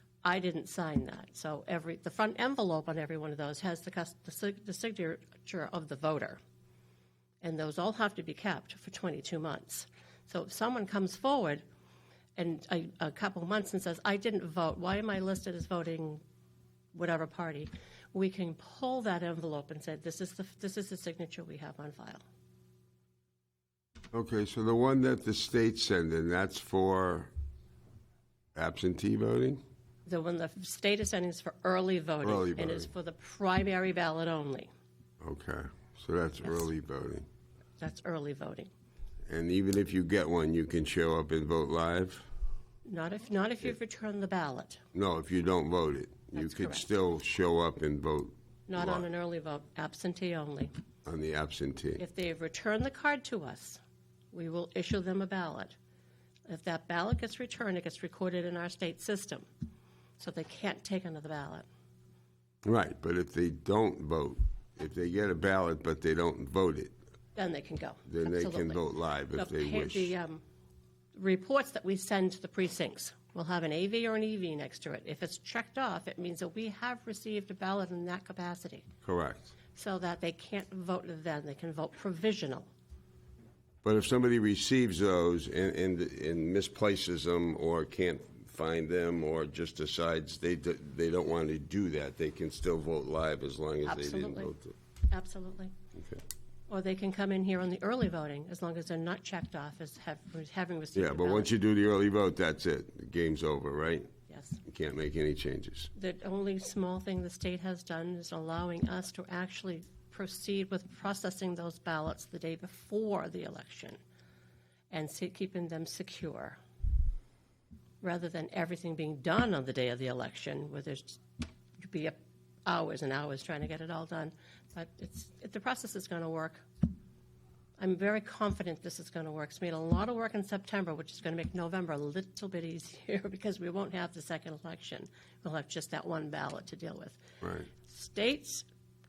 I didn't sign that. So every, the front envelope on every one of those has the, cus- the sig- the signature of the voter. And those all have to be kept for 22 months. So if someone comes forward and a, a couple months and says, I didn't vote, why am I listed as voting whatever party? We can pull that envelope and say, this is the, this is the signature we have on file. Okay, so the one that the state sent in, that's for absentee voting? The one the state is sending is for early voting. Early And it's voting. for the primary ballot only. Okay, so that's early voting. That's early voting. And even if you get one, you can show up and vote live? Not if, not if you've returned the ballot, No, if you don't vote it, you That's could correct. still show up and vote not on Right. an early vote, absentee only. on the absentee. If they have returned the card to us, we will issue them a ballot. If that ballot gets returned, it gets recorded in our state system, so they can't take another ballot. Right, but if they don't vote, if they get a ballot but they don't vote it, Then they can go. then they can Absolutely. vote live if The they pa- The wish. um, reports that we send to the precincts will have an AV or an EV next to it. If it's checked off, it means that we have received a ballot in that capacity, Correct. so that they can't vote then, they can vote provisional. But if somebody receives those and, and, and misplaces them or can't find them or just decides they, d- they don't want to do that, they can still vote live as long as they didn't Absolutely. vote. it. Absolutely. Okay. Or they can come in here on the early voting, as long as they're not checked off as have, having received. Yeah, a but ballot. once you do the early vote, that's it. The game's over, right? Yes. You can't make any changes. The only small thing the state has done is allowing us to actually proceed with processing those ballots the day before the election and se- keeping them secure, rather than everything being done on the day of the election, where there's, you'd be up hours and hours trying to get it all done. But it's, it- the process is going to work. I'm very confident this is going to work. It's made a lot of work in September, which is going to make November a little bit easier because we won't have the second election. We'll have just that one ballot to deal with. Right. State's